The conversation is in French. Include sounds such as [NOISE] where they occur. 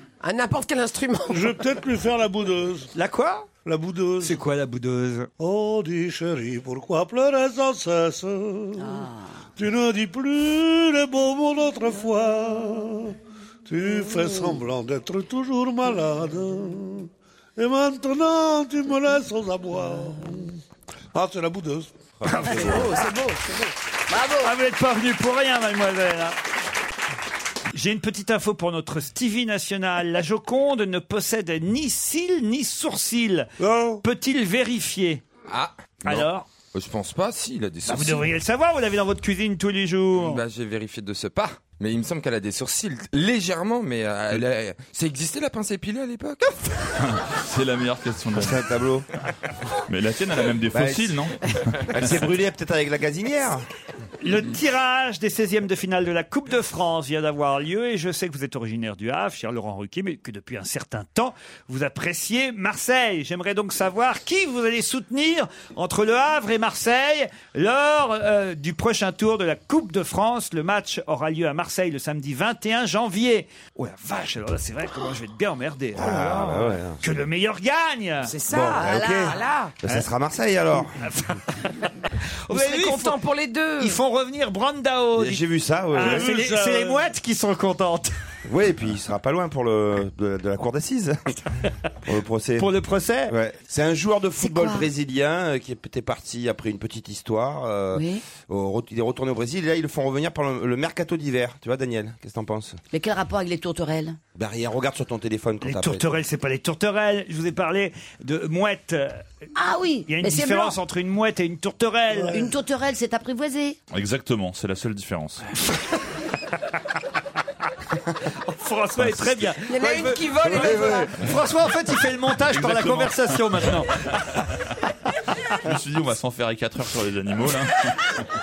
À n'importe quel instrument. Je vais peut-être lui faire la boudeuse. La quoi La boudeuse. C'est quoi la boudeuse Oh, dis chérie, pourquoi pleurer sans cesse Ah. Tu ne dis plus les beaux mots d'autrefois. [LAUGHS] Tu fais semblant d'être toujours malade. Et maintenant, tu me laisses aux abois. Ah, c'est la boudeuse. [LAUGHS] Ah, vous n'êtes pas venu pour rien, mademoiselle. hein. J'ai une petite info pour notre Stevie National. La Joconde ne possède ni cils ni sourcils. Non. Peut-il vérifier Ah. non. Alors Euh, Je pense pas, si, il a des Bah, Vous sourcils. devriez le savoir, vous l'avez dans votre cuisine tous les jours. Bah, j'ai vérifié de ce pas. Mais il me semble qu'elle a des sourcils légèrement, mais euh, elle a- ça existait la pince épilée à l'époque [LAUGHS] C'est la meilleure question de la C'est un tableau. Mais la tienne, elle a même des Bah, fossiles, c'est- non [LAUGHS] Elle s'est brûlée peut-être avec la gazinière. Le tirage des 16e de finale de la Coupe de France vient d'avoir lieu et je sais que vous êtes originaire du Havre, cher Laurent Ruquier, mais que depuis un certain temps, vous appréciez Marseille. J'aimerais donc savoir qui vous allez soutenir entre le Havre et Marseille lors euh, du prochain tour de la Coupe de France. Le match aura lieu à Marseille le samedi 21 janvier. Oh la vache, alors là c'est vrai comment je vais être bien emmerdé. Ah Que le meilleur gagne C'est ça, Bon, bah, hein. ok. là, là. Bah, ça sera Marseille alors. Vous Vous avez vu, serez ils content font- pour les deux. Ils font revenir Brandao. J'ai vu ça, oui. Ah, oui. c'est les- ça, c'est les ouais. mouettes qui sont [LAUGHS] contentes. Oui, et puis il sera pas loin pour le de, de la cour [LAUGHS] d'assises pour le procès. pour le procès. Ouais. C'est un joueur de football quoi brésilien euh, qui était parti après une petite histoire. euh, Oui. au- il est retourné au Brésil. Et là, ils le font revenir pendant le, le mercato d'hiver. Tu vois, Daniel, qu'est-ce que t'en penses Mais quel rapport avec les tourterelles Bah rien, regarde sur ton téléphone quand Les t'as tourterelles, c'est pas les tourterelles. Je vous ai parlé de mouettes. Ah oui Il y a une mais c'est différence blanc. entre une mouette et une tourterelle. Une tourterelle, c'est Eh, apprivoisé. Exactement, c'est la seule différence. François est très bien. Il y en a une qui vole et l'autre. là. François, en fait, il fait le montage par la Exactement. conversation maintenant. Je me suis dit, on va s'enferrer 4 heures sur les animaux, là.